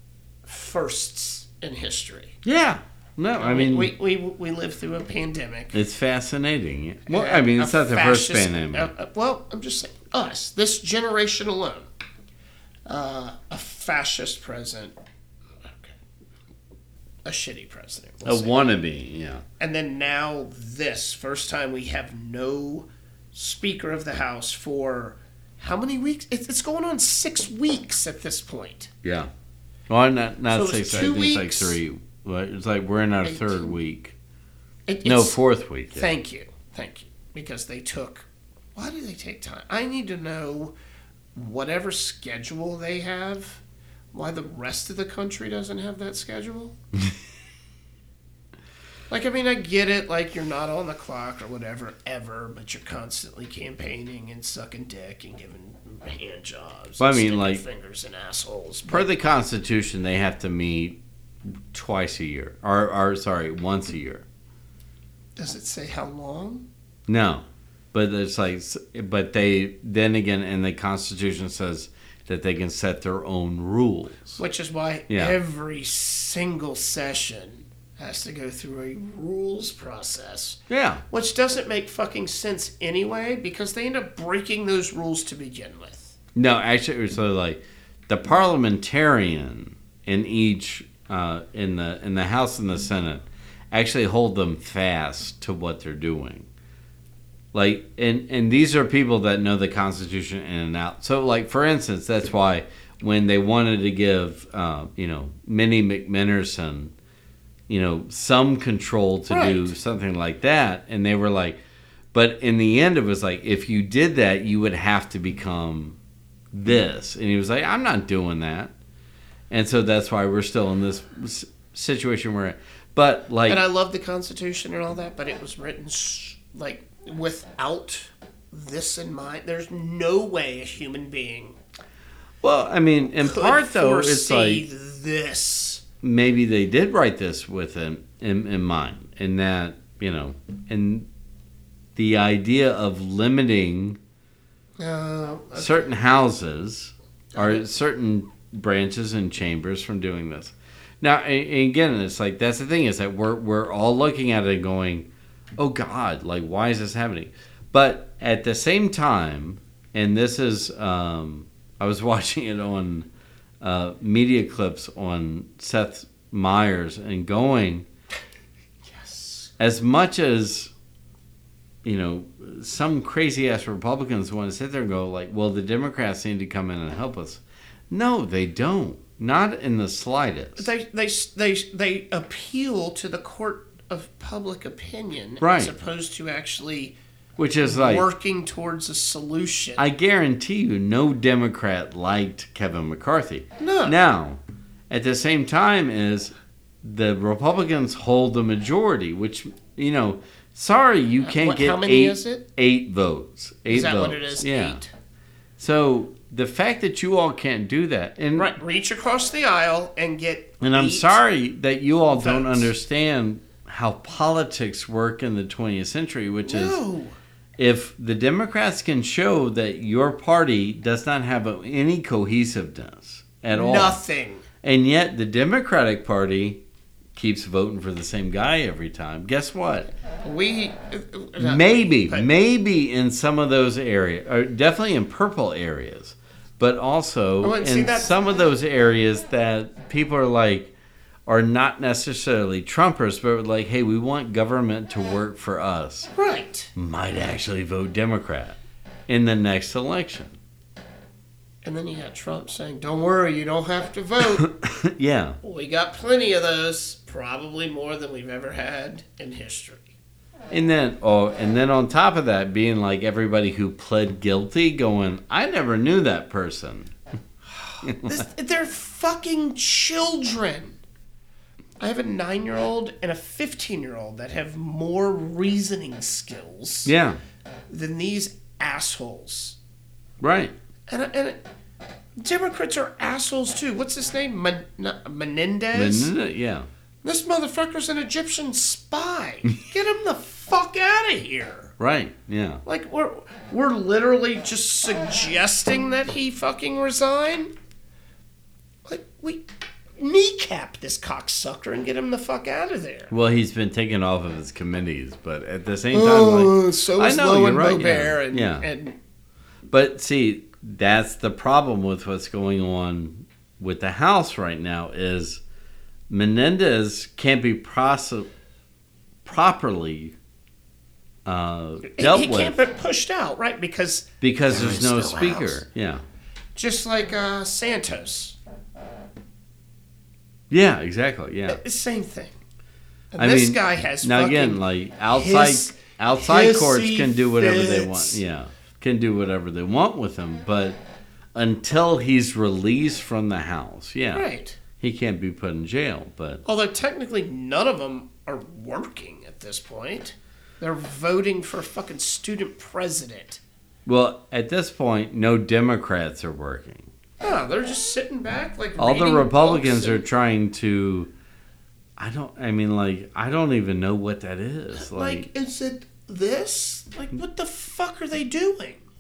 firsts in history. Yeah. No, I mean we, we, we live through a pandemic. it's fascinating. Well, I mean it's A not the first fascist- pandemic. uh, uh, well, I'm just saying, us, this generation alone, uh, a fascist president, okay, a shitty president. we'll a say. wannabe. Yeah. And then now this first time we have no Speaker of the House for how many weeks? It's, it's going on six weeks at this point. Yeah. Well, not not So it was six. I two think it's like weeks. three. Well, It's like we're in our third Eighteen. week. It, No, it's- fourth weekend. Thank you. Thank you. Because they took. Why do they take time? I need to know whatever schedule they have, why the rest of the country doesn't have that schedule. like, I mean, I get it. Like, you're not on the clock or whatever, ever, but you're constantly campaigning and sucking dick and giving hand jobs. Well, I and mean, sticking like- Fingers and assholes. Per the Constitution, they have to meet twice a year, or, or sorry, once a year. Does it say how long? No, but it's like, but they then again, and the Constitution says that they can set their own rules. Which is why Yeah. every single session has to go through a rules process, Yeah, which doesn't make fucking sense anyway because they end up breaking those rules to begin with. no, actually, it was sort of like the parliamentarian in each uh, in the in the House and the Senate actually hold them fast to what they're doing. Like, and and these are people that know the Constitution in and out. So, like for instance, that's why when they wanted to give uh, you know Minnie McMinnerson, you know, some control to do Right. something like that, and they were like, but in the end, it was like if you did that, you would have to become this, and he was like, I'm not doing that, and so that's why we're still in this s- situation we're in. But like, And I love the Constitution and all that, but it was written s- like without this in mind. There's no way a human being well, I mean, in could part though, it's like. foresee this. maybe they did write this with an in, in mind and that you know and the idea of limiting Uh, certain houses or certain branches and chambers from doing this now a- and again it's like that's the thing is that we're we're all looking at it going oh god like why is this happening but at the same time and this is um i was watching it on uh media clips on seth meyers and going yes. as much as you know some crazy ass republicans want to sit there and go like well the democrats need to come in and help us no they don't not in the slightest they they they they appeal to the court of public opinion Right. as opposed to actually which is like working towards a solution. i guarantee you no democrat liked kevin mccarthy no, now at the same time is the republicans hold the majority which you know sorry you can't Uh, What- get how many eight, is it? eight votes eight Is that votes what it is? Eight. So the fact that you all can't do that, and Right, reach across the aisle and get. and I'm eight. sorry that you all don't votes. understand how politics work in the 20th century, which is No, if the Democrats can show that your party does not have any cohesiveness at all, nothing. and yet the Democratic Party keeps voting for the same guy every time. Guess what? We uh, maybe but- maybe in some of those areas or definitely in purple areas but also Oh, in and see, that's- some of those areas that people are like are not necessarily trumpers but like hey we want government to work for us right, might actually vote democrat in the next election and then you got Trump saying, "Don't worry, you don't have to vote. yeah we got plenty of those, probably more than we've ever had in history." and then oh and then on top of that being like everybody who pled guilty going i never knew that person This, they're fucking children. I have a nine year old and a 15 year old that have more reasoning skills yeah than these assholes. right And, and Democrats are assholes too. What's his name? Men, not- Menendez? yeah this motherfucker's an Egyptian spy. Get him the fuck out of here. right yeah Like we're we're literally just suggesting that he fucking resign. Like we kneecap this cocksucker and get him the fuck out of there. Well, he's been taken off of his committees, but at the same time, like, Oh, so I is know, Lowe you're and right, Robert yeah, and, yeah. and but see, that's the problem with what's going on with the House right now is Menendez can't be proce- properly uh, he- dealt he, with can't be pushed out, right? Because because There there's is no no speaker. House. Yeah, just like uh, Santos, yeah, exactly. Yeah, the same thing. And this guy has now fucking again like outside hiss- outside courts hissy can do whatever they fits. want. Yeah, can do whatever they want with him, but until he's released from the house, yeah, right. he can't be put in jail. But Although technically none of them are working at this point. They're voting for fucking student president. well, at this point, no Democrats are working. Oh, they're just sitting back like All the reading Republicans books are and- trying to. I don't. I mean, like, I don't even know what that is. Like, like is it this? Like what the fuck are they doing?